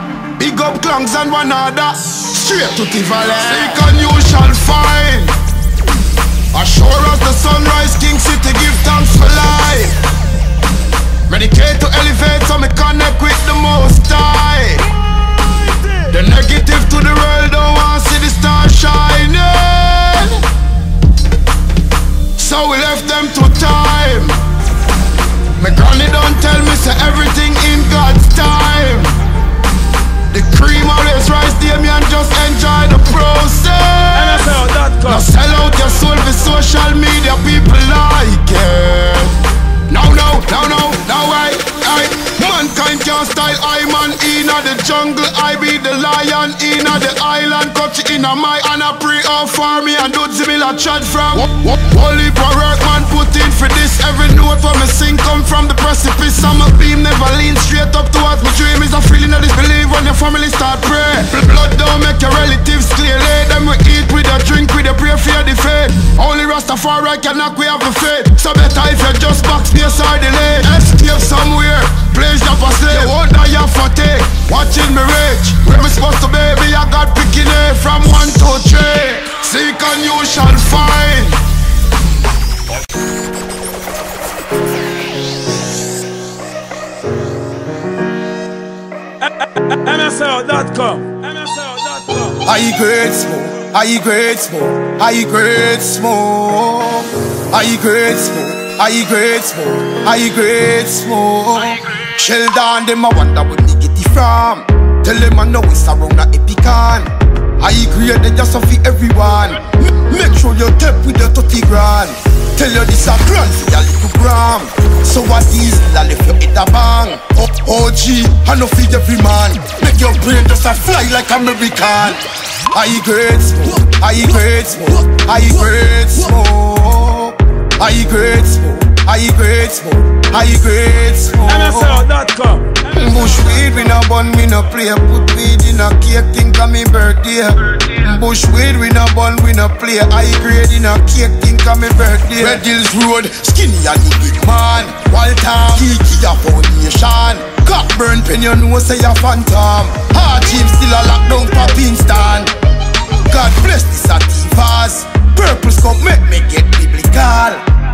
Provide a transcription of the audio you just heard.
Big up clangs and one other. Straight to Tivoli. Seek and you shall find. As sure as the sunrise, King City give thanks for life. Medicate to elevate, so me connect with the most high. The negative to the world don't want to see the star shining. So we left them to say everything in God's time. The cream always rise, Damien, just enjoy the process. Now sell out your soul for social media, people like it. No, no, no, no, no, I, I Mankind can't style I man in the jungle I be the lion in the island Cut in a my and I pray off for me. And do Zimila chat from. Holy work man put in for this. Every note for me sing come from the precipice. I'm a beam never lean straight up towards my dream. Is a feeling of disbelief when your family start pray. Blood don't make your relatives clear. Lay them we eat with a drink with a pray for the faith Only Rastafari can knock we have a faith. So better if you just box me aside delay Escape somewhere, place up a slave You won't die for take, watching me rich Where me supposed to baby, I got picking it From one to three, seek and you shall find MSL.com. MSL.com. I great smoke, I great smoke, I great smoke, I great smoke, great smoke, smoke. Down them I wonder where me get it from. Tell them I know it's around the Epican. I grade they just for everyone. Make sure you tap with the 30 grand. Tell you this a grand for your little gram. So what is that if you hit a bang? Oh, OG, I know feed every man. Make your brain just a fly like American. I great smoke, I great smoke, I I great smoke, I great smoke. MSL.com. Bush weed, we no bun, we no play. Put weed in a cake, think of me birthday. Bush weed, we no bun, we no play. High grade in a cake, think of me birthday. Red Hills Road, skinny and the big man. Walter, Kiki a foundation. Cockburn pen, you know say a phantom. Hard team still a lockdown popping stand. God bless this Ativas. Purple scope make me get biblical.